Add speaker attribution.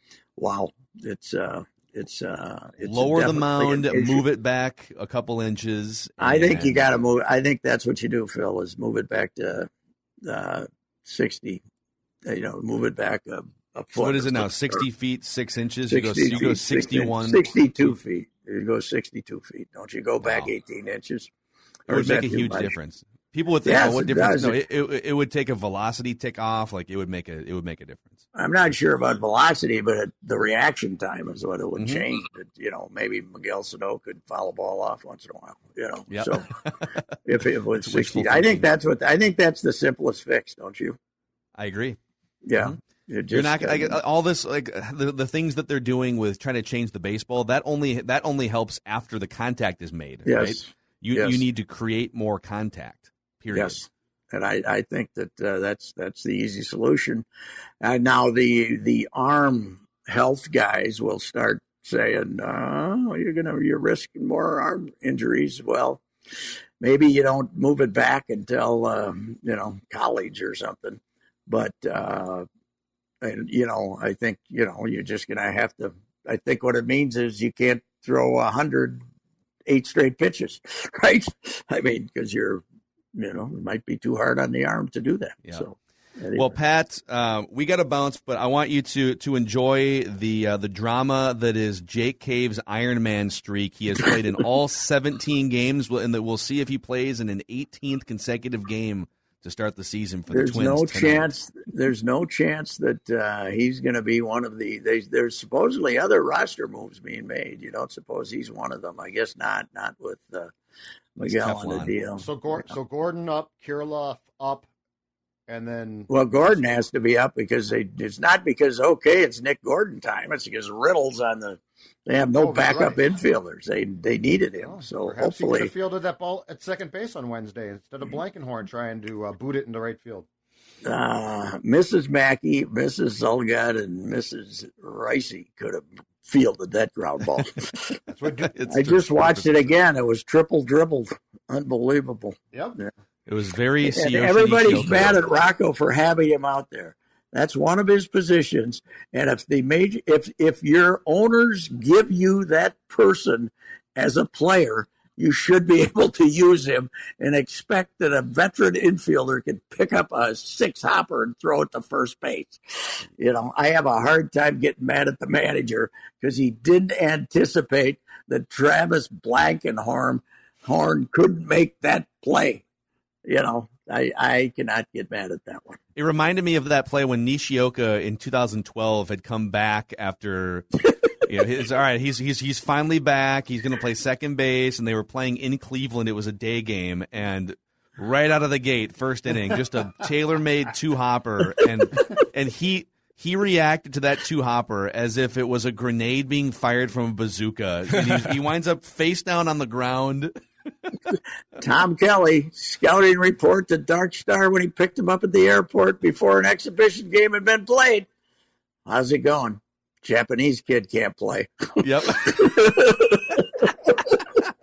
Speaker 1: wow, it's uh, it's uh, it's
Speaker 2: lower the mound, move it back a couple inches.
Speaker 1: I think you got to move. I think that's what you do, Phil, is move it back to uh, 60. You know, move it back a, a foot. So
Speaker 2: what is it now? 60 feet, six inches. You go, you go 61,
Speaker 1: 62 feet. You go 62 feet. Don't you go back wow. 18 inches?
Speaker 2: It would make a huge much? difference. People would think, yes, oh, what difference? No, it, it, it, would take a velocity tick off. Like it would make a it would make a difference.
Speaker 1: I'm not sure about velocity, but the reaction time is what it would mm-hmm. change. It, you know, maybe Miguel Sano could foul a ball off once in a while. You know, yep. so if it was 60, I think that's what I think that's the simplest fix. Don't you?
Speaker 2: I agree.
Speaker 1: Yeah.
Speaker 2: Mm-hmm. Just, You're not uh, all this like the, the things that they're doing with trying to change the baseball. That only that only helps after the contact is made.
Speaker 1: Yes.
Speaker 2: Right? You
Speaker 1: yes.
Speaker 2: you need to create more contact. Period.
Speaker 1: Yes, and I, I think that uh, that's that's the easy solution. And now the the arm health guys will start saying, "Oh, you're gonna you're risking more arm injuries." Well, maybe you don't move it back until um, you know college or something. But uh, and you know, I think you know you're just gonna have to. I think what it means is you can't throw a hundred eight straight pitches, right? I mean, because you're you know, it might be too hard on the arm to do that. Yeah. So. Anyway.
Speaker 2: Well, Pat, uh, we got to bounce, but I want you to to enjoy the uh, the drama that is Jake Cave's Iron Man streak. He has played in all 17 games, and that we'll see if he plays in an 18th consecutive game to start the season for
Speaker 1: there's
Speaker 2: the Twins.
Speaker 1: There's no
Speaker 2: tonight.
Speaker 1: chance. There's no chance that uh, he's going to be one of the. They, there's supposedly other roster moves being made. You don't suppose he's one of them? I guess not. Not with uh, Miguel on the deal.
Speaker 3: So, Gordon, so Gordon up, Kirilloff up, and then
Speaker 1: well, Gordon has to be up because they. It's not because okay, it's Nick Gordon time. It's because Riddle's on the. They have no oh, backup right. infielders. They they needed him. Oh, so
Speaker 3: perhaps
Speaker 1: hopefully,
Speaker 3: he fielded that ball at second base on Wednesday instead of Blankenhorn trying to uh, boot it into right field.
Speaker 1: Uh, Mrs. Mackey, Mrs. Zulgad, and Mrs. Reusse could have fielded that ground ball. That's what I just watched it again. It was triple dribbled. Unbelievable.
Speaker 3: Yep. Yeah.
Speaker 2: It was very.
Speaker 1: And everybody's mad at Rocco for having him out there. That's one of his positions. And if the major, if if your owners give you that person as a player, you should be able to use him and expect that a veteran infielder can pick up a six hopper and throw it to first base. You know, I have a hard time getting mad at the manager because he didn't anticipate that Travis Blankenhorn Horn couldn't make that play. You know, I, I cannot get mad at that one.
Speaker 2: It reminded me of that play when Nishioka in 2012 had come back after. you know, his, all right, he's he's he's finally back. He's going to play second base, and they were playing in Cleveland. It was a day game, and right out of the gate, first inning, just a tailor-made two hopper, and and he he reacted to that two hopper as if it was a grenade being fired from a bazooka. He, he winds up face down on the ground.
Speaker 1: Tom Kelly scouting report to Dark Star when he picked him up at the airport before an exhibition game had been played. How's it going? Japanese kid can't play.
Speaker 2: Yep.